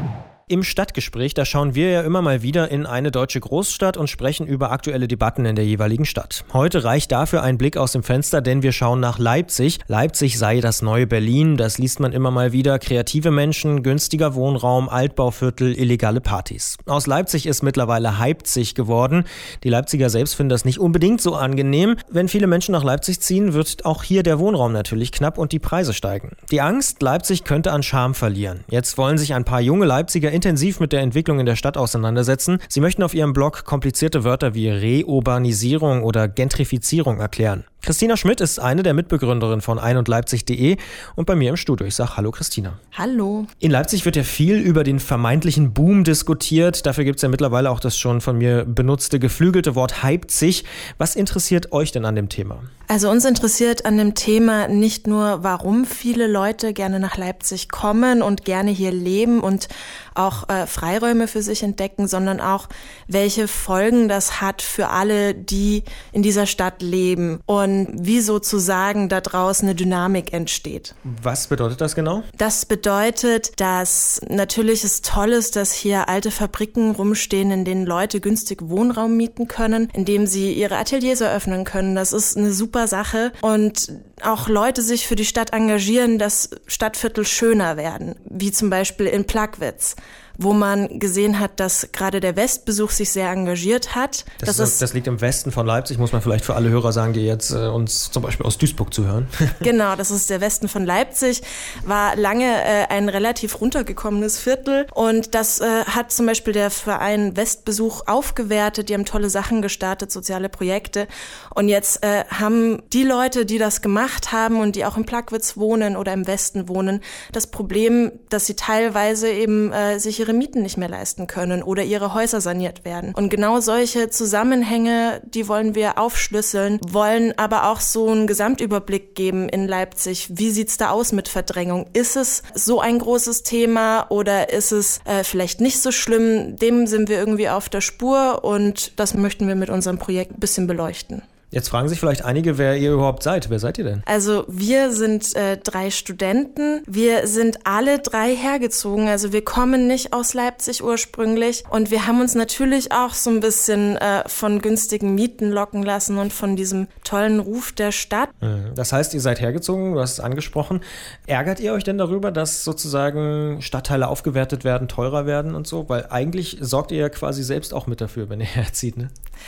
Im Stadtgespräch, da schauen wir ja immer mal wieder in eine deutsche Großstadt und sprechen über aktuelle Debatten in der jeweiligen Stadt. Heute reicht dafür ein Blick aus dem Fenster, denn wir schauen nach Leipzig. Leipzig sei das neue Berlin, das liest man immer mal wieder. Kreative Menschen, günstiger Wohnraum, Altbauviertel, illegale Partys. Aus Leipzig ist mittlerweile Leipzig geworden. Die Leipziger selbst finden das nicht unbedingt so angenehm. Wenn viele Menschen nach Leipzig ziehen, wird auch hier der Wohnraum natürlich knapp und die Preise steigen. Die Angst, Leipzig könnte an Charme verlieren. Jetzt wollen sich ein paar junge Leipziger intensiv mit der Entwicklung in der Stadt auseinandersetzen. Sie möchten auf ihrem Blog komplizierte Wörter wie Reurbanisierung oder Gentrifizierung erklären. Christina Schmidt ist eine der Mitbegründerinnen von ein und Leipzig.de und bei mir im Studio. Ich sage Hallo Christina. Hallo. In Leipzig wird ja viel über den vermeintlichen Boom diskutiert. Dafür gibt es ja mittlerweile auch das schon von mir benutzte geflügelte Wort Leipzig. Was interessiert euch denn an dem Thema? Also uns interessiert an dem Thema nicht nur, warum viele Leute gerne nach Leipzig kommen und gerne hier leben und auch äh, Freiräume für sich entdecken, sondern auch, welche Folgen das hat für alle, die in dieser Stadt leben und wie sozusagen da draußen eine Dynamik entsteht. Was bedeutet das genau? Das bedeutet, dass natürlich es toll ist, dass hier alte Fabriken rumstehen, in denen Leute günstig Wohnraum mieten können, indem sie ihre Ateliers eröffnen können. Das ist eine super Sache und auch Leute sich für die Stadt engagieren, dass Stadtviertel schöner werden, wie zum Beispiel in Plagwitz wo man gesehen hat, dass gerade der Westbesuch sich sehr engagiert hat. Das, das, ist, das liegt im Westen von Leipzig, muss man vielleicht für alle Hörer sagen, die jetzt äh, uns zum Beispiel aus Duisburg zuhören. genau, das ist der Westen von Leipzig, war lange äh, ein relativ runtergekommenes Viertel und das äh, hat zum Beispiel der Verein Westbesuch aufgewertet, die haben tolle Sachen gestartet, soziale Projekte und jetzt äh, haben die Leute, die das gemacht haben und die auch in Plagwitz wohnen oder im Westen wohnen, das Problem, dass sie teilweise eben äh, sich ihre ihre Mieten nicht mehr leisten können oder ihre Häuser saniert werden. Und genau solche Zusammenhänge, die wollen wir aufschlüsseln, wollen aber auch so einen Gesamtüberblick geben in Leipzig. Wie sieht's da aus mit Verdrängung? Ist es so ein großes Thema oder ist es äh, vielleicht nicht so schlimm? Dem sind wir irgendwie auf der Spur und das möchten wir mit unserem Projekt ein bisschen beleuchten. Jetzt fragen sich vielleicht einige, wer ihr überhaupt seid. Wer seid ihr denn? Also wir sind äh, drei Studenten. Wir sind alle drei hergezogen. Also wir kommen nicht aus Leipzig ursprünglich. Und wir haben uns natürlich auch so ein bisschen äh, von günstigen Mieten locken lassen und von diesem tollen Ruf der Stadt. Mhm. Das heißt, ihr seid hergezogen, du hast es angesprochen. Ärgert ihr euch denn darüber, dass sozusagen Stadtteile aufgewertet werden, teurer werden und so? Weil eigentlich sorgt ihr ja quasi selbst auch mit dafür, wenn ihr herzieht, ne?